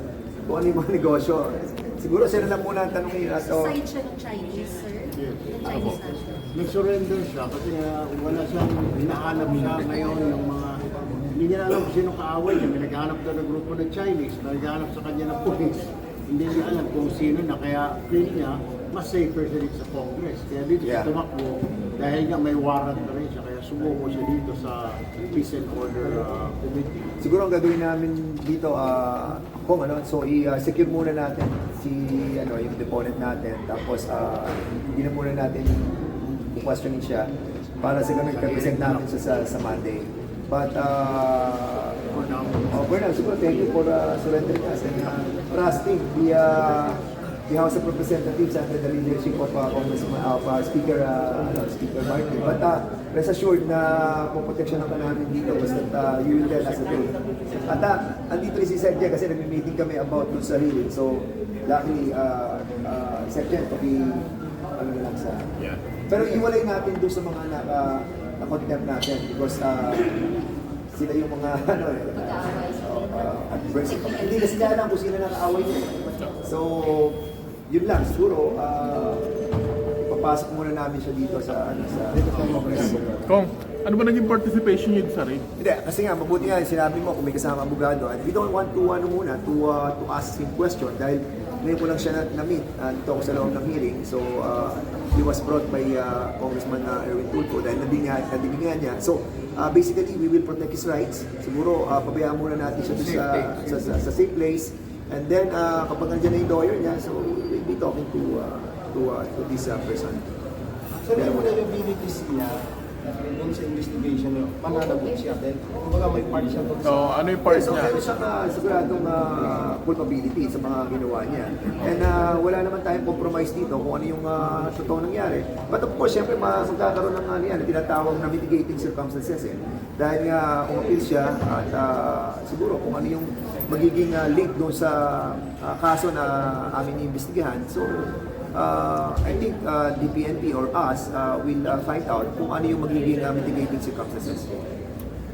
kung ano yung mga negosyo, siguro siya na lang muna ang tanongin at oh, Side siya ng Chinese, sir? Chinese national? Nag-surrender siya kasi nga wala siyang hinahanap siya ngayon ng mga hindi niya alam kung sino kaaway niya. May naghahanap daw ng grupo ng Chinese, na naghahanap sa kanya ng police. Hindi niya alam kung sino na kaya feeling niya mas safer siya dito sa Congress. Kaya dito Yeah. tumakbo dahil nga may warrant na rin siya. Kaya sumuko siya dito sa Peace and Order uh, Committee. Siguro ang gagawin namin dito, ah, kung ano, so i-secure muna natin si ano yung deponent natin tapos ah, hindi na muna natin questioning siya para sa ganun represent natin siya sa, sa Monday. But uh, For now, oh, for now, siguro thank you for uh, surrendering us and uh, trusting the uh, the House of Representatives under the leadership of uh, Congressman uh, Speaker uh, ano, Speaker Martin. But uh, rest assured na poproteksyonan ka namin dito basta uh, you will tell us the truth. At uh, andito rin si Jen kasi nag-meeting kami about dun sa hearing. So luckily, uh, uh, Sec Jen, paki ano lang sa... Pero iwalay natin doon sa mga naka, na-contempt natin because uh, sila yung mga ano eh, sa uh, adversity. Hindi kasi alam kung sino nakaaway nila. So, yun lang. Siguro, uh, ipapasok muna namin siya dito sa, ano, sa, sa Congress. Kong, ano ba naging participation niyo sa raid? Hindi, kasi nga, mabuti nga, sinabi mo kung may kasama abogado. And we don't want to, ano muna, to, uh, to ask him question dahil ngayon ko lang siya na- na-meet. Uh, dito ako sa loob ng hearing. So, uh, he was brought by uh, Congressman uh, Erwin Tulfo dahil nabingan, nabingan niya. So, uh, basically, we will protect his rights. Siguro, uh, pabayaan muna natin siya sa, sa, sa, sa safe place. And then, uh, kapag nandiyan na yung lawyer niya, so we'll be talking to, uh, to, uh, to this uh, person. So, hindi mo na yung abilities niya doon sa investigation niyo, mananagot siya. Then, kumbaga may part siya doon So, sa... ano yung part so, niya? meron siyang uh, siguradong uh, culpability sa mga ginawa niya. And uh, wala naman tayong compromise dito kung ano yung uh, totoo nangyari. But of course, syempre ma- magkakaroon ng ano yan, tinatawag na mitigating circumstances eh. Dahil nga umapil siya at uh, siguro kung ano yung magiging uh, link doon sa uh, kaso na amin iimbestigahan. So, uh, I think uh, the PNP or us uh, will uh, find out kung ano yung magiging uh, mitigating circumstances.